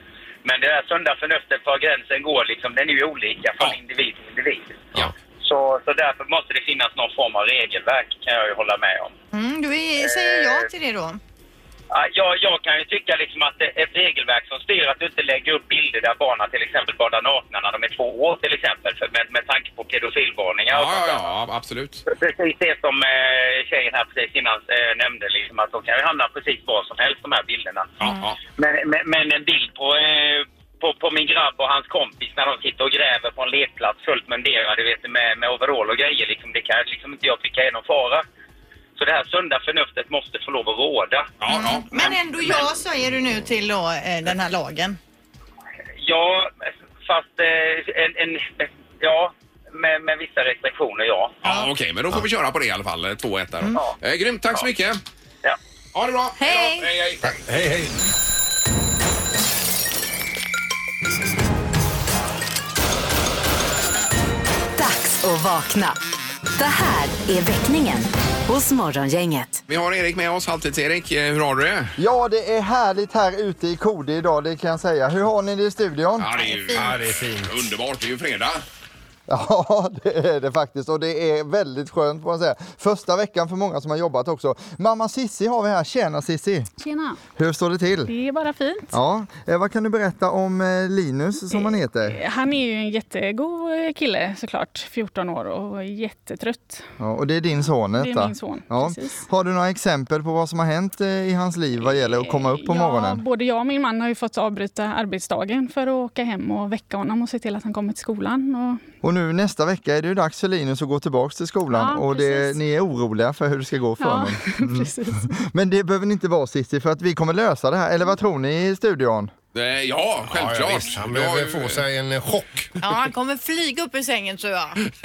Men det här sunda förnuftet, var gränsen går, liksom, den är ju olika från Ja. individ till individ. Ja. Så, så därför måste det finnas någon form av regelverk, kan jag ju hålla med om. Mm, du är, säger ja till det då? Ja, Jag, jag kan ju tycka liksom att ett regelverk som styr att du inte lägger upp bilder där barnen till exempel badar nakna när de är två år till exempel, för, med, med tanke på pedofilvarningar. och Ja, sånt ja, där. ja, absolut. Precis det som eh, tjejen här precis innan eh, nämnde, liksom, att de kan ju hamna precis var som helst de här bilderna. Ja, ja. Men, men, men en bild på, eh, på, på min grabb och hans kompis när de sitter och gräver på en lekplats fullt munderade vet, du, med, med overall och grejer. Liksom, det kan jag liksom inte jag tycka är någon fara. Så det här sunda förnuftet måste få lov att råda. Ja, ja. Mm. Men ändå ja säger du nu till då, eh, den här lagen. Ja, fast eh, en, en, ja, med, med vissa restriktioner, ja. Ja, Okej, men då får vi köra på det i alla fall. 2-1 där. Eh, grymt, tack så mycket. ja. Ha det bra. Hej. då. hej, hej. Hej, hej. Dags att vakna. Det här är väckningen hos Morgongänget. Vi har Erik med oss, Halvtids-Erik. Eh, Hur har du det? Ja, det är härligt här ute i KD idag, det kan jag säga. Hur har ni det i studion? Ja, det är ju Ja, det är fint. underbart. Det är ju fredag. Ja, det är det faktiskt och det är väldigt skönt får man säga. Första veckan för många som har jobbat också. Mamma Sissi har vi här. Tjena Sissi! Tjena! Hur står det till? Det är bara fint. Ja, eh, vad kan du berätta om eh, Linus som han heter? Han är ju en jättegod eh, kille såklart, 14 år och jättetrött. Ja, och det är din son Det detta? är min son, Ja. precis. Har du några exempel på vad som har hänt eh, i hans liv vad gäller att komma upp på Ja, morgonen? både jag och min man har ju fått avbryta arbetsdagen för att åka hem och väcka honom och se till att han kommer till skolan. Och Och nu nästa vecka är det ju dags för Linus att gå tillbaks till skolan Ja, och det, precis. ni är oroliga för hur det ska gå för ja, honom. Mm. precis. Men det behöver ni inte vara Cissi för att vi kommer lösa det här. Eller vad tror ni i studion? Eh, Ja, Ja, självklart. ja, visst. Han Du har behöver ju- få sig en eh, chock. Ja, han kommer flyga upp ur sängen tror jag.